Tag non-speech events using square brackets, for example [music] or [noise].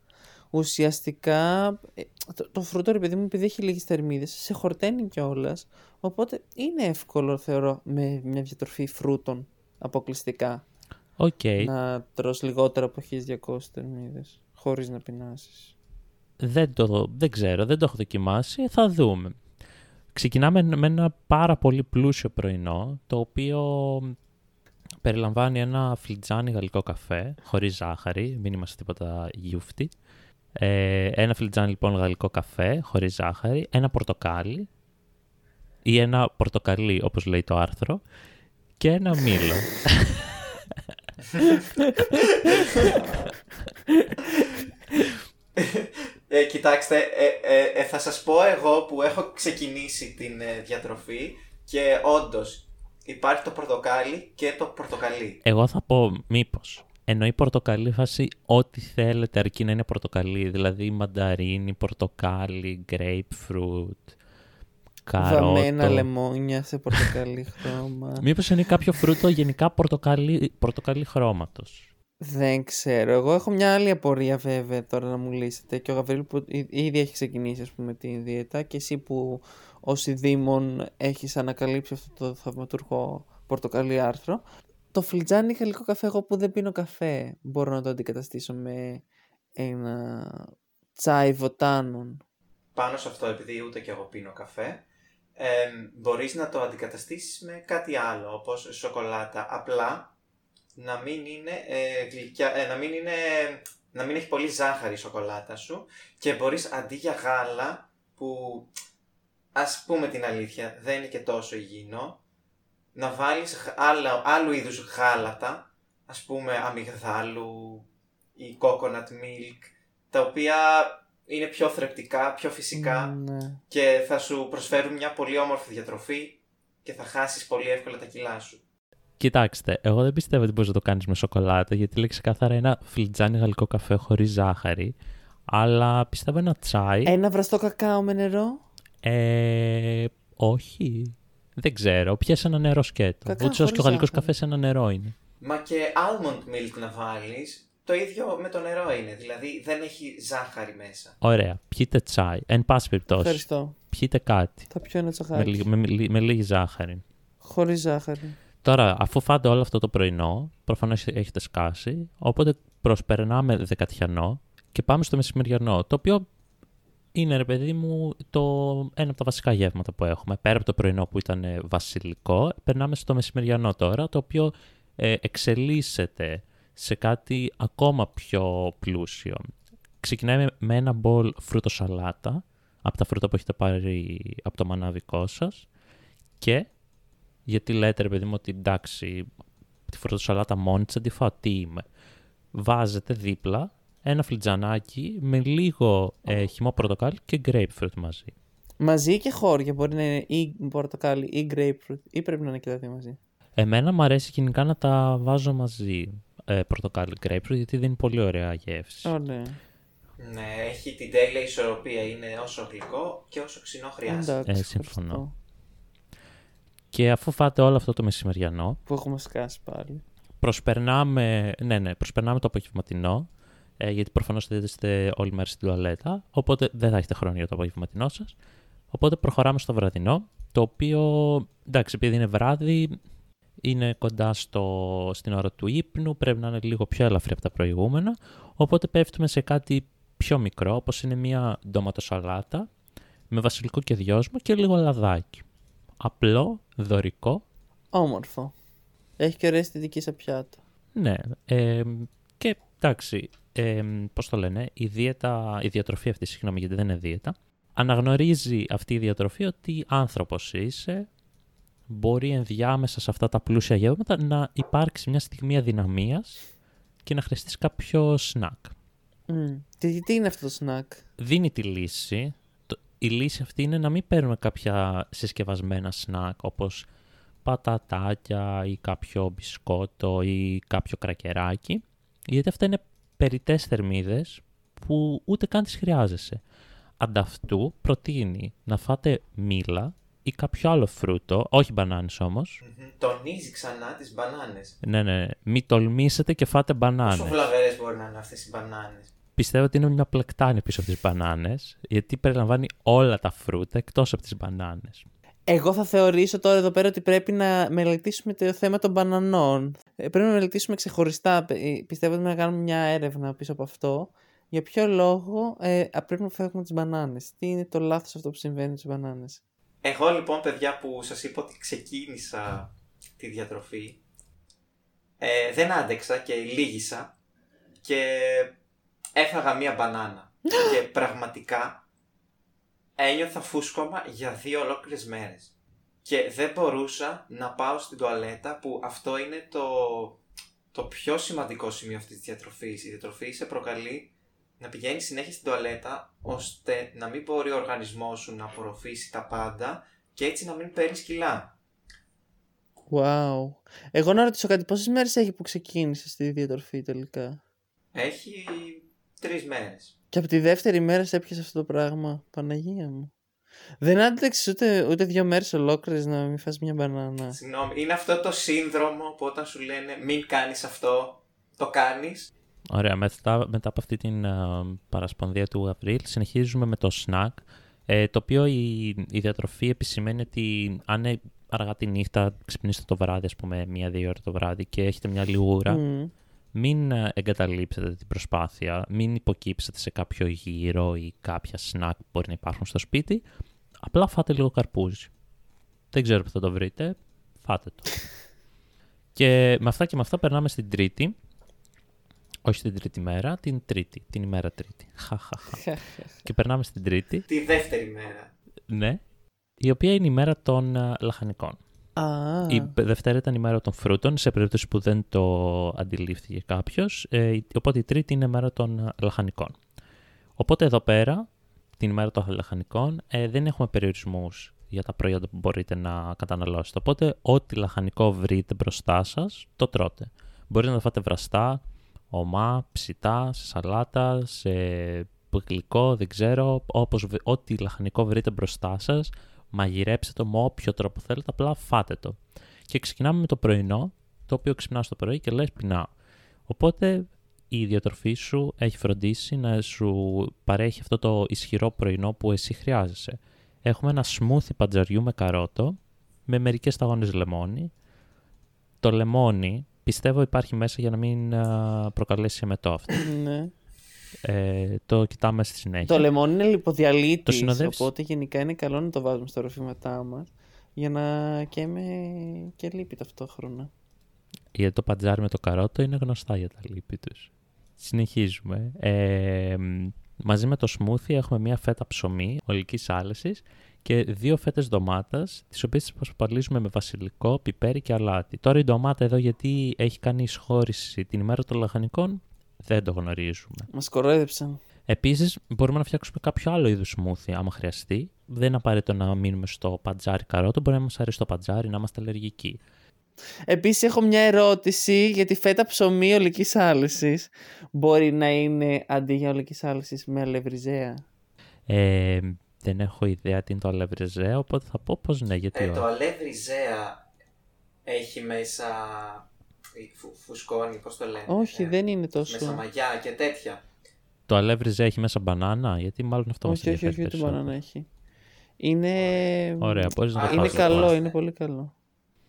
ουσιαστικά ε, το, το φρούτο, ρε παιδί μου, επειδή έχει λίγες θερμίδες, σε χορταίνει κιόλας. Οπότε είναι εύκολο, θεωρώ, με μια διατροφή φρούτων αποκλειστικά. Okay. Να τρως λιγότερο από 1200 θερμίδες, χωρίς να πεινάσεις. Δεν, το, δεν ξέρω, δεν το έχω δοκιμάσει, θα δούμε. Ξεκινάμε με ένα πάρα πολύ πλούσιο πρωινό, το οποίο περιλαμβάνει ένα φλιτζάνι γαλλικό καφέ, χωρίς ζάχαρη, μην είμαστε τίποτα γιούφτι. Ε, ένα φλιτζάνι λοιπόν γαλλικό καφέ, χωρίς ζάχαρη, ένα πορτοκάλι ή ένα πορτοκαλί όπως λέει το άρθρο και ένα μήλο. Ε, κοιτάξτε, ε, ε, ε, θα σας πω εγώ που έχω ξεκινήσει την διατροφή και όντως υπάρχει το πορτοκάλι και το πορτοκαλί. Εγώ θα πω μήπως. Εννοεί πορτοκαλί φάση ό,τι θέλετε αρκεί να είναι πορτοκαλί. Δηλαδή μανταρίνι, πορτοκάλι, grapefruit, καρότο. Βαμμένα λεμόνια σε πορτοκαλί χρώμα. [laughs] Μήπως είναι κάποιο φρούτο γενικά πορτοκαλί, πορτοκαλί χρώματος; Δεν ξέρω. Εγώ έχω μια άλλη απορία βέβαια τώρα να μου λύσετε. Και ο Γαβρίλ που ήδη έχει ξεκινήσει ας πούμε τη δίαιτα και εσύ που ως Δήμον έχεις ανακαλύψει αυτό το θαυματουργό πορτοκαλί άρθρο. Το φλιτζάνι γαλλικό καφέ εγώ που δεν πίνω καφέ μπορώ να το αντικαταστήσω με ένα τσάι βοτάνων. Πάνω σε αυτό επειδή ούτε και εγώ πίνω καφέ ε, μπορείς να το αντικαταστήσεις με κάτι άλλο όπως σοκολάτα απλά να μην είναι ε, γλυκιά, ε, να μην είναι να μην έχει πολύ ζάχαρη η σοκολάτα σου και μπορείς αντί για γάλα που ας πούμε την αλήθεια δεν είναι και τόσο υγιεινό να βάλεις άλλα, άλλου είδους γάλατα ας πούμε αμυγδάλου ή coconut milk τα οποία είναι πιο θρεπτικά, πιο φυσικά ναι. και θα σου προσφέρουν μια πολύ όμορφη διατροφή και θα χάσεις πολύ εύκολα τα κιλά σου. Κοιτάξτε, εγώ δεν πιστεύω ότι μπορείς να το κάνεις με σοκολάτα, γιατί λέει ξεκάθαρα ένα φλιτζάνι γαλλικό καφέ χωρίς ζάχαρη. Αλλά πιστεύω ένα τσάι. Ένα βραστό κακάο με νερό. Ε, όχι. Δεν ξέρω. Πιάσε ένα νερό σκέτο. Ούτω και ο γαλλικός καφές ένα νερό είναι. Μα και almond milk να βάλεις, το ίδιο με το νερό είναι. Δηλαδή δεν έχει ζάχαρη μέσα. Ωραία. Πιείτε τσάι. Εν πάση περιπτώσει. Ευχαριστώ. Πιείτε κάτι. Θα πιω ένα τσαχάκι. Με, με, με λίγη ζάχαρη. Χωρίς ζάχαρη. Τώρα, αφού φάτε όλο αυτό το πρωινό, προφανώς έχετε σκάσει, οπότε προσπερνάμε δεκατιανό και πάμε στο μεσημεριανό, το οποίο είναι, ρε παιδί μου, το ένα από τα βασικά γεύματα που έχουμε. Πέρα από το πρωινό που ήταν βασιλικό, περνάμε στο μεσημεριανό τώρα, το οποίο ε, εξελίσσεται σε κάτι ακόμα πιο πλούσιο. Ξεκινάμε με ένα μπολ φρούτο σαλάτα, από τα φρούτα που έχετε πάρει από το μανάβικό σας και γιατί λέτε ρε παιδί μου ότι εντάξει, τη φρούτο μόνη της αντιφάω, τι είμαι. Βάζετε δίπλα ένα φλιτζανάκι με λίγο ε, χυμό πορτοκάλι και grapefruit μαζί. Μαζί και χώρια μπορεί να είναι ή πορτοκάλι ή grapefruit ή πρέπει να είναι και τα δύο μαζί. Εμένα μου αρέσει γενικά να τα βάζω μαζί ε, πορτοκάλι grapefruit γιατί δεν είναι πολύ ωραία γεύση. Oh, ναι. Ναι, έχει την τέλεια ισορροπία. Είναι όσο γλυκό και όσο ξινό χρειάζεται. Εντάξει, ε, συμφωνώ. Και αφού φάτε όλο αυτό το μεσημεριανό. Που έχουμε σκάσει πάλι. Προσπερνάμε, ναι, ναι, προσπερνάμε το απογευματινό. Ε, γιατί προφανώς δεν είστε όλη μέρα στην τουαλέτα. Οπότε δεν θα έχετε χρόνο για το απογευματινό σας. Οπότε προχωράμε στο βραδινό. Το οποίο, εντάξει, επειδή είναι βράδυ, είναι κοντά στο, στην ώρα του ύπνου. Πρέπει να είναι λίγο πιο ελαφρύ από τα προηγούμενα. Οπότε πέφτουμε σε κάτι πιο μικρό, όπως είναι μια ντοματοσαλάτα με βασιλικό και δυόσμο και λίγο λαδάκι. Απλό, δωρικό. Όμορφο. Έχει και ωραία αισθητική σε πιάτο. Ναι. Ε, και εντάξει, ε, πώς το λένε, η, δίαιτα, η διατροφή αυτή, συγγνώμη γιατί δεν είναι δίαιτα, αναγνωρίζει αυτή η διατροφή ότι άνθρωπος είσαι, μπορεί ενδιάμεσα σε αυτά τα πλούσια γεύματα να υπάρξει μια στιγμή αδυναμίας και να χρειαστείς κάποιο σνακ. Mm. Τι, τι είναι αυτό το σνακ; Δίνει τη λύση. Η λύση αυτή είναι να μην παίρνουμε κάποια συσκευασμένα σνακ όπως πατατάκια ή κάποιο μπισκότο ή κάποιο κρακεράκι γιατί αυτά είναι περιττές θερμίδες που ούτε καν τις χρειάζεσαι. Ανταυτού προτείνει να φάτε μήλα ή κάποιο άλλο φρούτο, όχι μπανάνες όμως. Τονίζει ξανά τις μπανάνες. Ναι, ναι, μην τολμήσετε και φάτε μπανάνες. Πόσο βλαβερές μπορεί να είναι αυτές οι μπανάνες; Πιστεύω ότι είναι μια πλεκτάνη πίσω από τις μπανάνες, γιατί περιλαμβάνει όλα τα φρούτα εκτός από τις μπανάνες. Εγώ θα θεωρήσω τώρα εδώ πέρα ότι πρέπει να μελετήσουμε το θέμα των μπανανών. Ε, πρέπει να μελετήσουμε ξεχωριστά. Ε, πιστεύω ότι να κάνουμε μια έρευνα πίσω από αυτό. Για ποιο λόγο ε, πρέπει να φεύγουμε τις μπανάνες. Τι είναι το λάθος αυτό που συμβαίνει με τι μπανάνες. Εγώ λοιπόν, παιδιά, που σας είπα ότι ξεκίνησα τη διατροφή, ε, δεν άντεξα και λύγησα και έφαγα μία μπανάνα. [gasps] και πραγματικά ένιωθα φούσκωμα για δύο ολόκληρες μέρες. Και δεν μπορούσα να πάω στην τουαλέτα που αυτό είναι το, το πιο σημαντικό σημείο αυτής της διατροφής. Η διατροφή σε προκαλεί να πηγαίνει συνέχεια στην τουαλέτα ώστε να μην μπορεί ο οργανισμός σου να απορροφήσει τα πάντα και έτσι να μην παίρνεις κιλά. Wow. Εγώ να ρωτήσω κάτι, πόσες μέρες έχει που ξεκίνησες τη διατροφή τελικά; Έχει τρεις μέρες. Και από τη δεύτερη μέρα σε έπιασε αυτό το πράγμα. Παναγία μου. Δεν άντεξες ούτε, ούτε δύο μέρες ολόκληρες να μην φας μια μπανάνα. Συγγνώμη, είναι αυτό το σύνδρομο που όταν σου λένε μην κάνεις αυτό, το κάνεις. Ωραία, μετά, μετά από αυτή την uh, παρασπονδία του Γαβρίλ συνεχίζουμε με το snack, ε, το οποίο η, η διατροφή επισημαίνει ότι αν είναι αργά τη νύχτα ξυπνήσετε το βράδυ, ας πούμε, μία-δύο ώρα το βράδυ και έχετε μια λιγούρα, mm μην ε, εγκαταλείψετε την προσπάθεια, μην υποκύψετε σε κάποιο γύρο ή κάποια σνακ που μπορεί να υπάρχουν στο σπίτι, απλά φάτε λίγο καρπούζι. Δεν ξέρω που θα το βρείτε, φάτε το. [laughs] και με αυτά και με αυτά περνάμε στην τρίτη, όχι την τρίτη μέρα, την τρίτη, την ημέρα τρίτη. [laughs] [laughs] και περνάμε στην τρίτη. Τη δεύτερη μέρα. Ναι, η οποία είναι η μέρα των ε, λαχανικών. Η Δευτέρα ήταν η μέρα των φρούτων, σε περίπτωση που δεν το αντιλήφθηκε κάποιος. Ε, οπότε η Τρίτη είναι η μέρα των λαχανικών. Οπότε εδώ πέρα, την ημέρα των λαχανικών, ε, δεν έχουμε περιορισμούς για τα προϊόντα που μπορείτε να καταναλώσετε. Οπότε, ό,τι λαχανικό βρείτε μπροστά σας, το τρώτε. Μπορείτε να το φάτε βραστά, ομά, ψητά, σε σαλάτα, σε γλυκό, δεν ξέρω, όπως, ό,τι λαχανικό βρείτε μπροστά σας, μαγειρέψτε το με όποιο τρόπο θέλετε, απλά φάτε το. Και ξεκινάμε με το πρωινό, το οποίο ξυπνάς το πρωί και λες πεινάω. Οπότε η διατροφή σου έχει φροντίσει να σου παρέχει αυτό το ισχυρό πρωινό που εσύ χρειάζεσαι. Έχουμε ένα smoothie παντζαριού με καρότο, με μερικές σταγόνες λεμόνι. Το λεμόνι πιστεύω υπάρχει μέσα για να μην προκαλέσει εμετό αυτό. Ναι. Ε, το κοιτάμε στη συνέχεια. Το λεμόνι είναι λιποδιαλύτης, οπότε γενικά είναι καλό να το βάζουμε στα ροφήματά μας για να καίμε και λίπη ταυτόχρονα. Γιατί το πατζάρι με το καρότο είναι γνωστά για τα λίπη τους. Συνεχίζουμε. Ε, μαζί με το smoothie έχουμε μία φέτα ψωμί ολικής άλεσης και δύο φέτες ντομάτας, τις οποίες τις προσπαλίζουμε με βασιλικό, πιπέρι και αλάτι. Τώρα η ντομάτα εδώ γιατί έχει κάνει εισχώρηση την ημέρα των λαχανικών, δεν το γνωρίζουμε. Μας κορόιδεψαν. Επίσης, μπορούμε να φτιάξουμε κάποιο άλλο είδου smoothie άμα χρειαστεί. Δεν είναι απαραίτητο να μείνουμε στο πατζάρι καρότο. Μπορεί να μας αρέσει το πατζάρι, να είμαστε αλλεργικοί. Επίσης, έχω μια ερώτηση για τη φέτα ψωμί ολικής άλυσης. Μπορεί να είναι αντί για ολικής άλυσης με αλευριζέα. Ε, δεν έχω ιδέα τι είναι το αλεύρι οπότε θα πω πως ναι, γιατί ε, Το αλεύρι έχει μέσα φου, φουσκώνει, πώς το λένε. Όχι, ε, δεν είναι τόσο. Μέσα μαγιά και τέτοια. Το αλεύρι έχει μέσα μπανάνα, γιατί μάλλον αυτό όχι, μας όχι, όχι, όχι, μπανάνα έχει. Είναι... Ωραία, μπορείς να το Είναι καλό, είναι πολύ καλό.